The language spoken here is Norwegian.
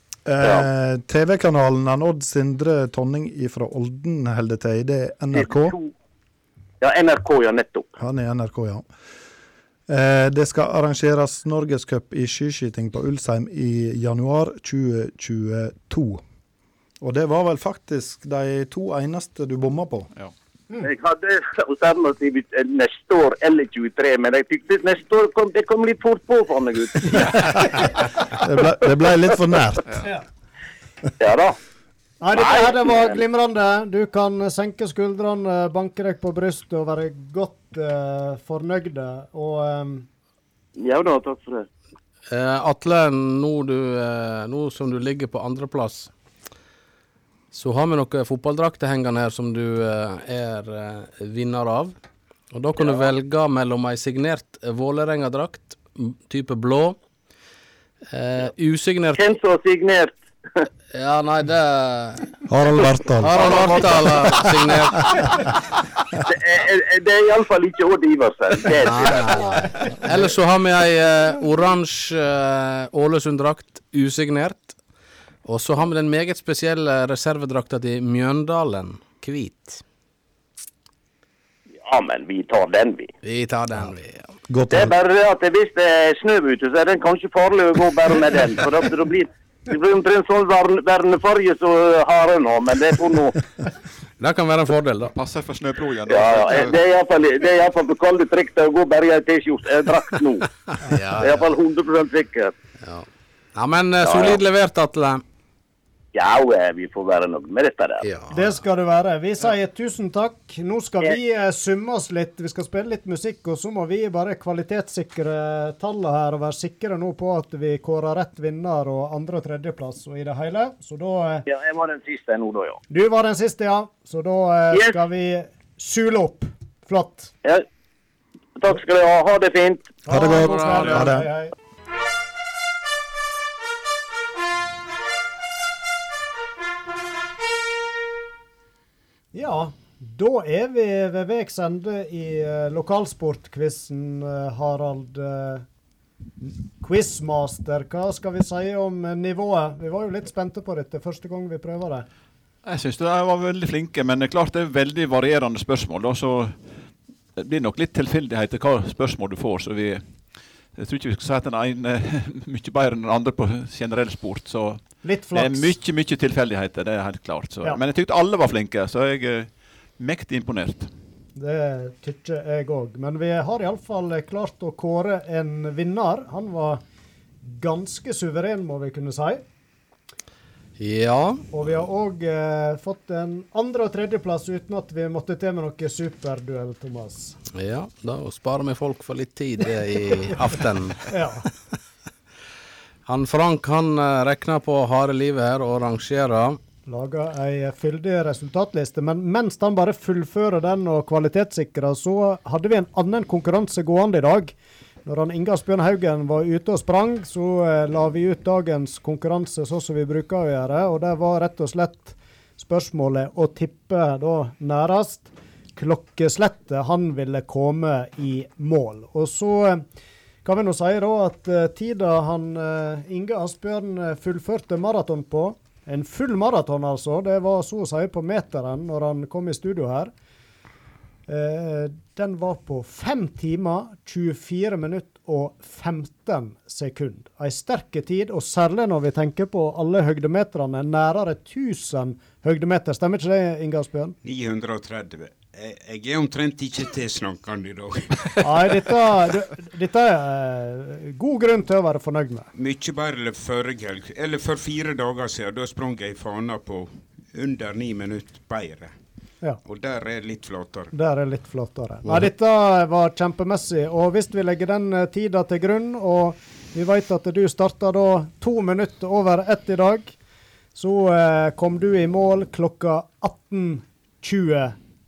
Eh, TV-kanalen han Odd Sindre Tonning fra Olden holder til i, det er NRK. Ja, NRK, ja, nettopp. Han er i NRK, ja. Eh, det skal arrangeres norgescup i skiskyting på Ulsheim i januar 2022. Og det var vel faktisk de to eneste du bomma på. Ja. Mm. Jeg hadde alternativet eh, neste år eller 23, men jeg tykte neste år kom, det kom litt fort på for meg, gutt. Det ble, det ble litt for nært. Ja da. Nei, dette her det var glimrende. Du kan senke skuldrene, banke deg på brystet og være godt eh, fornøyde. Og ehm, Ja da, takk for det. Eh, Atle, nå, du, eh, nå som du ligger på andreplass, så har vi noen fotballdrakter hengende her som du eh, er eh, vinner av. Og Da kan du velge mellom ei signert Vålerenga-drakt, m- type blå, eh, usignert Hvem som har signert? ja, nei, det Harald Vartdal. Harald Vartdal har signert. Det er, er- det er iallfall ikke Odd Iversen. Det er Nei, nei, Ellers så har vi ei eh, oransje eh, Ålesund-drakt, usignert. Og så har vi den meget spesielle reservedrakta til Mjøndalen, hvit. Ja, men vi tar den, vi. Vi tar den, vi. Det er bare det at hvis det er snø ute, så er den kanskje farlig å gå bare med den. For at det blir det blir omtrent sånn vern- vernefarge som haren har, men det får nå Det kan være en fordel, da. Passer for snøplogen. Ja, ja, Det er iallfall det er i hvert fall for kalde trekk til å gå bare i ei T-skjorte, eh, drakt nå. Det er iallfall 100 sikkert. Ja, men eh, Ja, solid levert, Atle. Ja, eh, vi får være noe med dette der. Det skal det være. Vi sier tusen takk. Nå skal vi eh, summe oss litt. Vi skal spille litt musikk, og så må vi bare kvalitetssikre tallene her og være sikre nå på at vi kårer rett vinner og andre- og tredjeplass og i det hele. Så da eh, Ja, jeg var den siste nå, da, ja. Du var den siste, ja. Så da eh, Yes. skal vi sule opp. Flott. ja. Takk skal du ha. Ha det fint. Ha det godt. Ha det. Ha det. Hei, hei. Ja, da er vi ved veis ende i uh, lokalsportquizen, eh, Harald. eh, quizmaster, hva skal vi si om eh, nivået? Vi var jo litt spente på dette første gang vi prøver det. Jeg syns de var veldig flinke, men det er klart det er veldig varierende spørsmål. Da, så det blir nok litt tilfeldigheter hva spørsmål du får. Så vi, jeg tror ikke vi skal si at den ene er mye bedre enn den andre på generell sport. Så Litt det er flaks. mye, mye tilfeldigheter, det er helt klart. Så. Ja. Men jeg tykte alle var flinke, så jeg er mektig imponert. Det tykker jeg òg. Men vi har iallfall klart å kåre en vinner. Han var ganske suveren, må vi kunne si. Ja. Og vi har òg eh, fått en andre- og tredjeplass uten at vi måtte til med noe superduell, Thomas. ja. Da sparer vi folk for litt tid eh, i aften. Ja. Han Frank han eh, regner på harde livet her og rangerer. Laga ei fyldig resultatliste. Men mens han bare fullfører den og kvalitetssikrer, så hadde vi en annen konkurranse gående i dag. Når han Ingar Spjørn Haugen var ute og sprang, så eh, la vi ut dagens konkurranse sånn som vi bruker å gjøre. Og det var rett og slett spørsmålet å tippe da nærest klokkeslettet han ville komme i mål. Og så eh, kan vi nå si da at eh, tida han eh, Inge Asbjørn eh, fullførte maraton på, en full maraton altså, det var så å si på meteren når han kom i studio her, eh, den var på 5 timer, 24 minutt og 15 sekund. Ei sterke tid, og særlig når vi tenker på alle høydemeterne, nærere 1000 høydemeter. Stemmer ikke det, Inge Asbjørn? 930. Jeg, jeg er omtrent ikke tilslankende i dag. Nei, dette, det- dette er eh, god grunn til å være fornøyd med. Mye bedre enn forrige helg. Eller for fire dager siden. Da sprang jeg fana på under ni minutter bedre. Ja. Og der er jeg litt flatere. Der er litt flottere. Nei, dette var kjempemessig. Og hvis vi legger den eh, tida til grunn, og vi vet at du starta da to minutter over ett i dag, så eh, kom du i mål klokka 18.26.